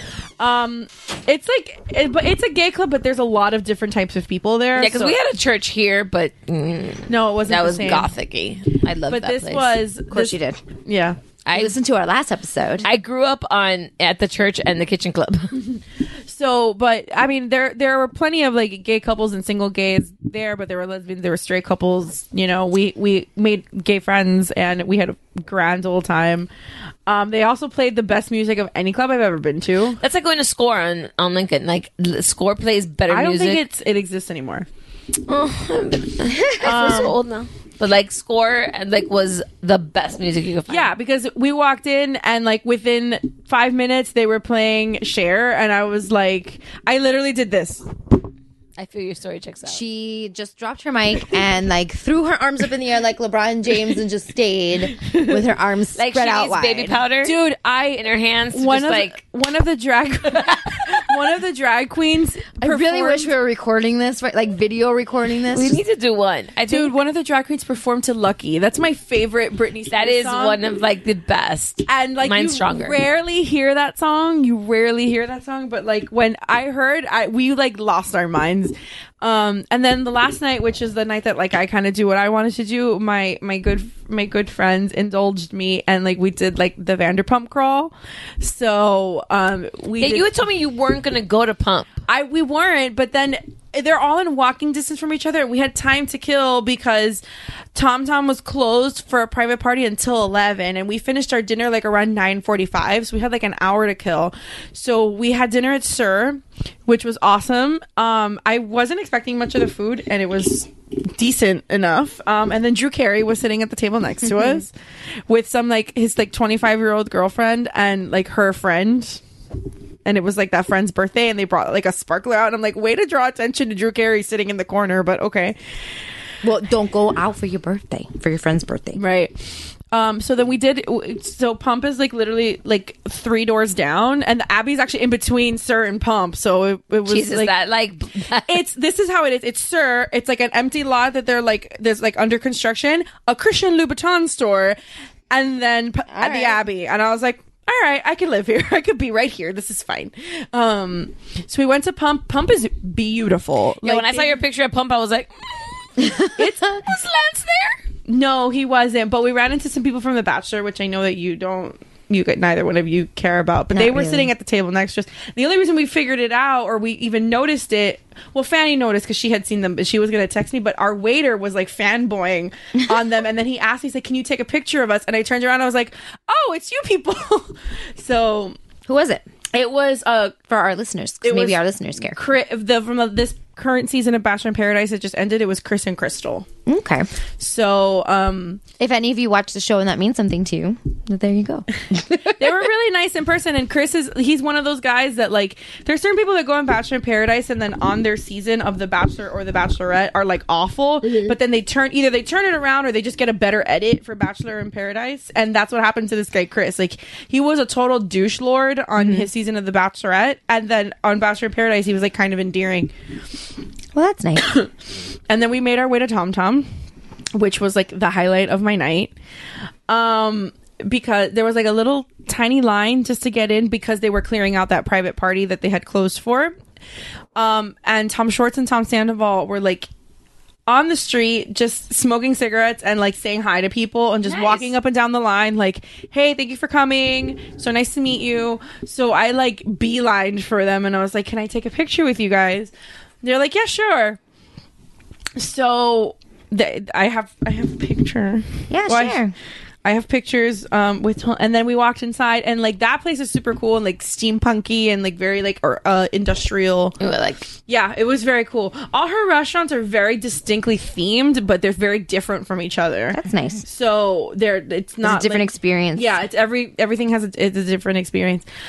Um, it's like, it, but it's a gay club, but there's a lot of different types of people there. Yeah, because so- we had a church here, but mm, no, it wasn't. that the was same. gothicy. I love But that this place. was, Of course, you did. yeah. I I listened to our last episode. I grew up on at the church and the kitchen club. So, but I mean, there there were plenty of like gay couples and single gays there, but there were lesbians, there were straight couples. You know, we we made gay friends and we had a grand old time. Um, they also played the best music of any club I've ever been to. That's like going to score on on Lincoln. Like score plays better I don't music. think it's it exists anymore. Oh. I feel so old now. But like score and like was the best music you could find. Yeah, because we walked in and like within five minutes they were playing Cher, and I was like, I literally did this. I feel your story checks out. she just dropped her mic and like threw her arms up in the air like LeBron James and just stayed with her arms like spread she out needs wide. baby powder, Dude, I in her hands. one just of like one of the drag one of the drag queens. I really wish we were recording this, right? Like video recording this. we need to do one. I Dude, think one of the drag queens performed to "Lucky." That's my favorite Britney. Spears that is song. one of like the best. and like mine's you stronger. rarely hear that song. You rarely hear that song, but like when I heard, I we like lost our minds. Um, and then the last night, which is the night that like I kind of do what I wanted to do, my my good my good friends indulged me, and like we did like the Vanderpump crawl. So um, we Yeah, did- you had told me you weren't gonna go to Pump. I we weren't, but then they're all in walking distance from each other. and We had time to kill because Tom Tom was closed for a private party until eleven, and we finished our dinner like around nine forty-five. So we had like an hour to kill. So we had dinner at SUR, which was awesome. Um, I wasn't expecting much of the food, and it was decent enough. Um, and then Drew Carey was sitting at the table next to us with some like his like twenty-five year old girlfriend and like her friend and it was like that friend's birthday and they brought like a sparkler out and I'm like way to draw attention to Drew Carey sitting in the corner but okay Well, don't go out for your birthday, for your friend's birthday. right um so then we did so Pump is like literally like three doors down and the Abbey's actually in between SUR and Pump so it, it was Jesus, like that like it's this is how it is. It's SUR. It's like an empty lot that they're like there's like under construction, a Christian Louboutin store, and then p- at the Abbey. And I was like, all right, I could live here. I could be right here. This is fine. Um, so we went to Pump. Pump is beautiful. Yeah, when I saw your picture at Pump, I was like, it's was Lance there? no, he wasn't. But we ran into some people from The Bachelor, which I know that you don't. You get neither one of you care about, but Not they were really. sitting at the table next to us. The only reason we figured it out, or we even noticed it, well, Fanny noticed because she had seen them, but she was going to text me. But our waiter was like fanboying on them, and then he asked me, he's like, "Can you take a picture of us?" And I turned around, and I was like, "Oh, it's you people." so Who was it? it was uh For our listeners. maybe our listeners care. Chri- the from the, this current season of Bachelor in Paradise that just ended. It was Chris and Crystal. Okay. So um If any of you watch the show and that means something to you, there you go. they were really nice in person and chris is he's one of those guys that like there's certain people that go on bachelor in paradise and then on their season of the bachelor or the bachelorette are like awful but then they turn either they turn it around or they just get a better edit for bachelor in paradise and that's what happened to this guy chris like he was a total douche lord on his season of the bachelorette and then on bachelor in paradise he was like kind of endearing Well, that's nice. and then we made our way to Tom Tom, which was like the highlight of my night. Um, because there was like a little tiny line just to get in because they were clearing out that private party that they had closed for. Um, and Tom Schwartz and Tom Sandoval were like on the street just smoking cigarettes and like saying hi to people and just walking up and down the line like hey thank you for coming so nice to meet you so i like beelined for them and i was like can i take a picture with you guys they're like yeah sure so th- i have i have a picture Yeah, Well, I- sure. I have pictures um with and then we walked inside and like that place is super cool and like steampunky and like very like or uh industrial Ooh, like yeah, it was very cool. All her restaurants are very distinctly themed, but they're very different from each other. That's nice. so they're it's not different like- experience. Yeah, it's every everything has a, it's a different experience.